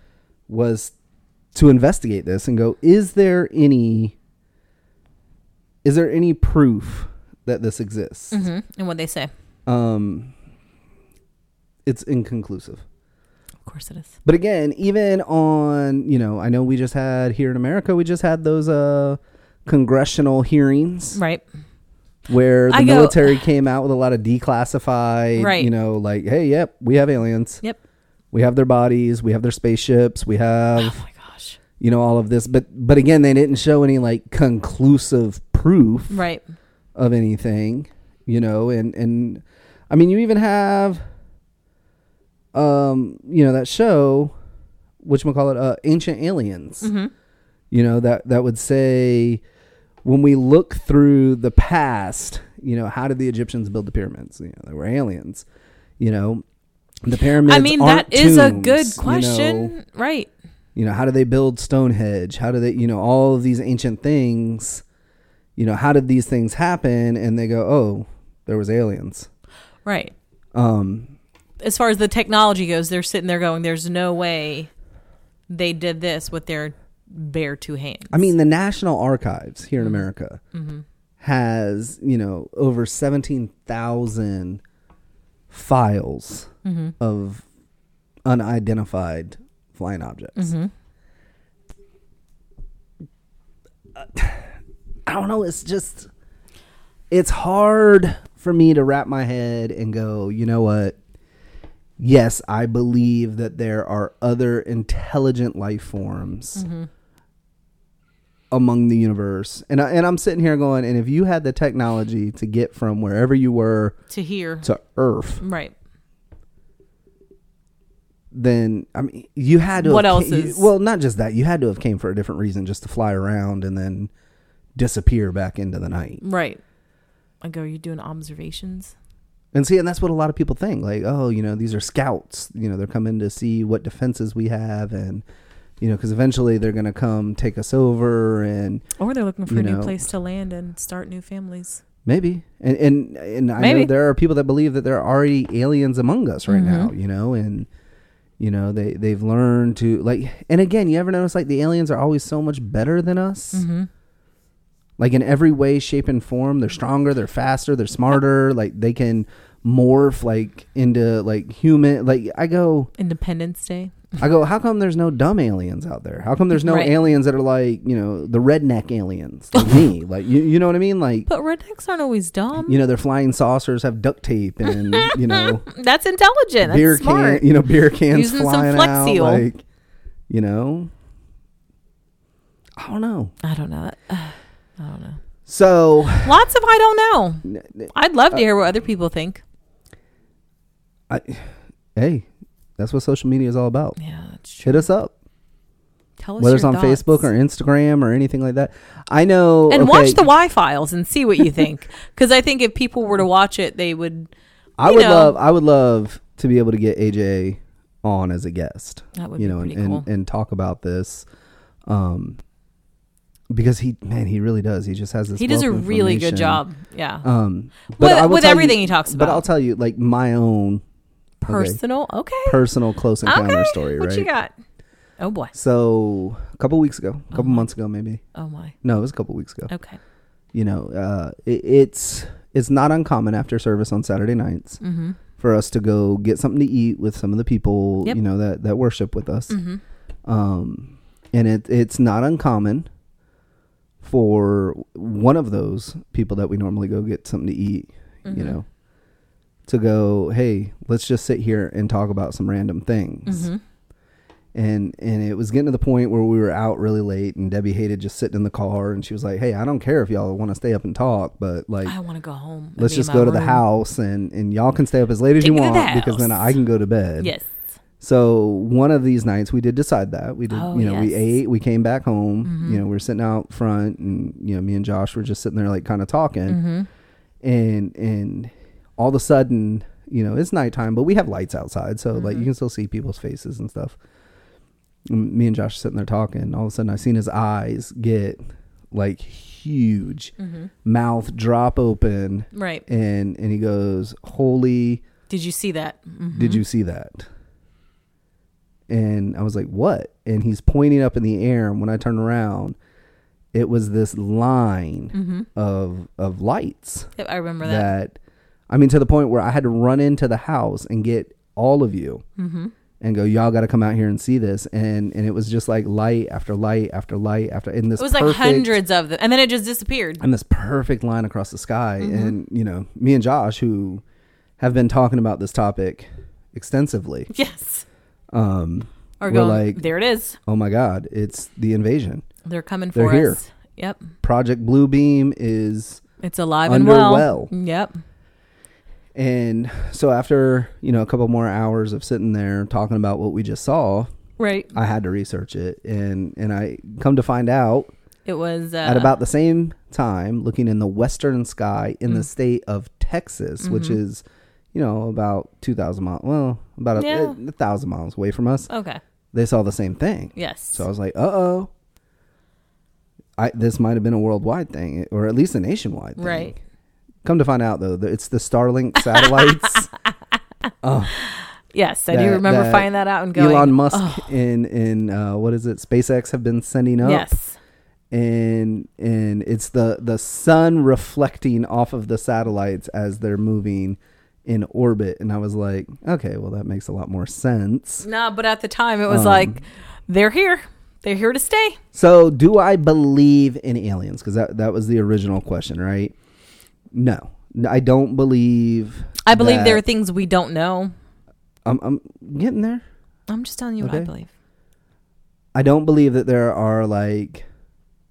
was to investigate this and go, is there any is there any proof that this exists? hmm And what they say. Um, it's inconclusive. Of course it is. But again, even on you know, I know we just had here in America, we just had those uh congressional hearings Right. where the I go- military came out with a lot of declassified, Right. you know, like, hey, yep, we have aliens. Yep. We have their bodies, we have their spaceships, we have Oh my gosh. you know all of this, but but again, they didn't show any like conclusive proof Right. of anything, you know, and and I mean, you even have um, you know, that show which we call it uh, Ancient Aliens. hmm You know, that that would say when we look through the past, you know, how did the Egyptians build the pyramids? You know, they were aliens. You know, the pyramids I mean, aren't that is a tombs, good you know. question. Right. you know how do they build stonehenge how do they you know all of these ancient things you know how did these things happen and they go oh there was aliens Right. um As far as the technology goes, they're sitting there going, "There's no way they did this with their bare two hands." i mean the national archives here in america has you know over 17,000 files of unidentified flying objects I don't know. It's just, it's hard for me to wrap my head and go, you know what? Yes, I believe that there are other intelligent life forms among the universe. And, I, and I'm sitting here going, and if you had the technology to get from wherever you were to hear. to Earth, right. then I mean, you had to. What have else ca- you- is- well, not just that. You had to have came for a different reason, just to fly around and then disappear back into the night. Right. I go, are you doing observations? And see, and that's what a lot of people think. Like, oh, you know, these are scouts. You know, they're coming to see what defenses we have, and you know, because eventually they're going to come take us over, and Or they're looking for You a new know. place to land and start new families. maybe, and and and I know Maybe. there are people that believe that there are already aliens among us right Mm-hmm. now. You know, and you know they they've learned to like. And again, you ever notice like the aliens are always so much better than us. Mm-hmm. Like in every way, shape, and form, they're stronger, they're faster, they're smarter. Like they can morph like into like human. Like I go, Independence Day. I go, how come there's no dumb aliens out there? How come there's no Right. aliens that are like, you know, the redneck aliens like me? Like, you, you know what I mean? Like, But rednecks aren't always dumb. you know, their flying saucers have duct tape and, you know, That's intelligent. That's beer smart. can, you know, beer cans Using some flying Flex out. Seal. Like, you know, I don't know. I don't know. I don't know. So, Lots of I don't know. I'd uh, love to hear what other people think. I, hey, that's what social media is all about. Yeah, that's true. Hit us up, Tell us whether your it's on thoughts. Facebook or Instagram or anything like that. I know. and okay, watch the Y files and see what you think. Because I think if people were to watch it, they would. I you would know. love I would love to be able to get AJ on as a guest. That would you be know, and, pretty cool. and, and talk about this. Um because he man, he really does. He just has this. He does wealth a of really good information. job. Yeah, Um With- I will with tell everything you- he talks But about. I'll tell you, like my own okay, personal. Okay. personal close encounter okay. story, What right? you got? Oh boy. So a couple weeks ago, a couple months ago maybe. Oh my. No, it was a couple weeks ago. Okay. you know, uh, it, it's it's not uncommon after service on Saturday nights Mm-hmm. for us to go get something to eat with some of the people Yep. you know that that worship with us, Mm-hmm. um, and it it's not uncommon for one of those people that we normally go get something to eat, Mm-hmm. you know, to go, hey, let's just sit here and talk about some random things. Mm-hmm. And and it was getting to the point where we were out really late, and Debbie hated just sitting in the car, and she was like, "Hey, I don't care if y'all want to stay up and talk, but like, I want to go home. and let's be in just my go to the room. house, and and y'all can stay up as late as Take you me to the want because then house." I can go to bed." Yes. So one of these nights we did decide that we did, Oh, you know, we yes. Mm-hmm. ate, we came back home, you know, we were sitting out front and, you know, me and Josh were just sitting there like kind of talking Mm-hmm. and, and all of a sudden, you know, it's nighttime, but we have lights outside. So like Mm-hmm. you can still see people's faces and stuff. And me and Josh are sitting there talking. All of a sudden I seen his eyes get like huge Mm. mouth drop open. Mm-hmm. Right. And, and he goes, holy, Did you see that? Mm. did you see that? And I was like, what? And he's pointing up in the air. And when I turn around, it was this line of of lights Mm-hmm. Yep, I remember that. that, I mean, to the point where I had to run into the house and get all of you Mm-hmm. and go, y'all got to come out here and see this. And and it was just like light after light after light after. In this It was like perfect- hundreds of them, and then it just disappeared. and this perfect line across the sky. Mm-hmm. And, you know, me and Josh, who have been talking about this topic extensively, Yes. um, Or We're going, like- there it is. oh my God, it's the invasion. They're coming They're for here. us. Yep. Project Bluebeam is, It's alive Under and well. well. Yep. and so after, you know, a couple more hours of sitting there talking about what we just saw, Right. I had to research it. And, and I come to find out It was uh, at about the same time, looking in the western sky in the state of Texas, which is, you know, about 2,000 miles, well, about a- Yeah. a, thousand miles away from us. okay. they saw the same thing. Yes. So I was like, uh oh. I, this might have been a worldwide thing, or at least a nationwide thing. Right. Come to find out, though, that it's the Starlink satellites. Oh, Yes, I that- do remember that finding that out and going. Elon Musk "Oh, in in uh, what is it? SpaceX have been sending up. Yes. and and it's the the sun reflecting off of the satellites as they're moving in orbit and i was like okay well that makes a lot more sense No, but at the time it Um, was like they're here. They're here to stay. so do i believe in aliens because that, that was the original question right no N- i don't believe I believe there are that- things we don't know. I'm, I'm getting there I'm just telling you what I Okay. believe. I don't believe that there are like